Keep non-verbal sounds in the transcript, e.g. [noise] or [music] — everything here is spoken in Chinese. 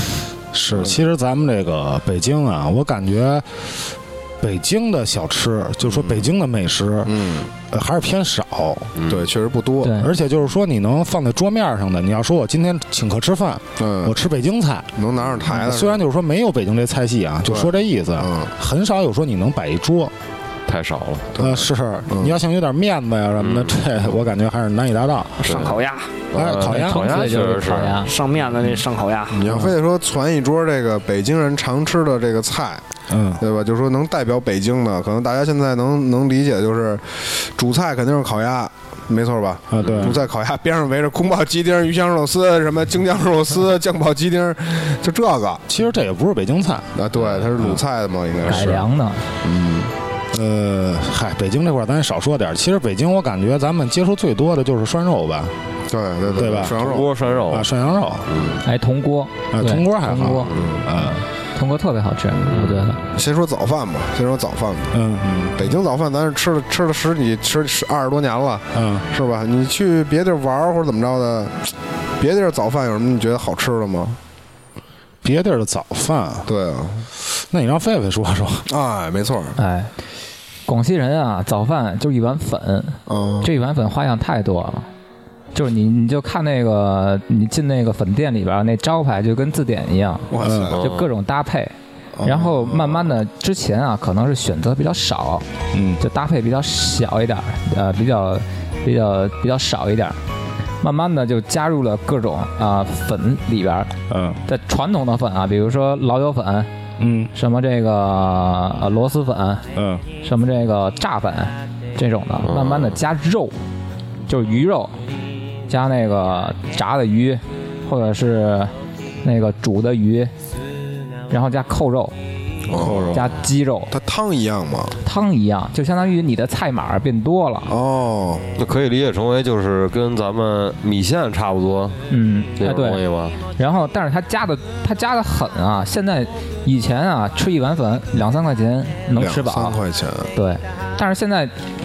是。其实咱们这个北京啊，我感觉北京的小吃，就说北京的美食，嗯，呃还是嗯偏少。对，确实不多，对，而且就是说，你能放在桌面上的，你要说我今天请客吃饭，我嗯，吃北京菜，能拿上台的，虽然就是说没有北京这菜系啊，就对说这意思，嗯，很少有说你能摆一桌。太少了，呃，是你要想有点面子呀什么的，这 [laughs] 我感觉还是难以达到。上烤鸭，哎呃烤鸭烤鸭所确以就实是是烤鸭，上面子那上烤鸭，你要非得说传一桌这个北京人常吃的这个菜，嗯，对吧？就是说能代表北京的，可能大家现在能能理解，就是主菜肯定是烤鸭，没错吧？啊对，主菜烤鸭边上围着宫保鸡丁、鱼香肉丝、什么京酱肉 [laughs] 丝、酱爆鸡丁，就这个啊，其实这也不是北京菜，对，它是鲁菜的嘛，应该改是。良的，呃，嗨，北京这块儿咱也少说点儿。其实北京我感觉咱们接触最多的就是涮肉吧，对对对吧涮羊火肉，锅涮肉啊，，涮羊肉，哎，铜锅，啊，对铜锅还铜好锅，，嗯铜锅特别好吃，我觉得。先说早饭吧，先说早饭吧。嗯北京早饭咱是吃了吃了十几吃十二十多年了，嗯，是吧？你去别地儿玩儿或者怎么着的，别地儿早饭有什么你觉得好吃的吗？别地儿的早饭，对啊，那你让狒狒说说，哎，没错儿，哎，广西人啊，早饭就一碗粉，嗯，这一碗粉花样太多了。就是你，你就看那个，你进那个粉店里边儿，那招牌就跟字典一样，哇嗯塞，就各种搭配。嗯然后慢慢的，之前啊，可能是选择比较少，嗯，就搭配比较小一点儿，呃，比较比较比较少一点儿。慢慢的就加入了各种啊、粉里边儿，嗯在传统的粉啊，比如说老友粉，嗯什么这个呃螺蛳粉，嗯什么这个炸粉这种嗯的，慢慢的加肉，就是鱼肉，加那个炸的鱼，或者是那个煮的鱼，然后加扣肉，嗯肉哦加鸡肉，它汤一样吗？汤一样，就相当于你的菜码儿变多了。哦，那可以理解成为就是跟咱们米线差不多嗯，那哎种东西对，吗？然后但是他加的他加的狠啊！现在以前啊，吃一碗粉两三块钱能两吃饱三，块钱对，但是现在。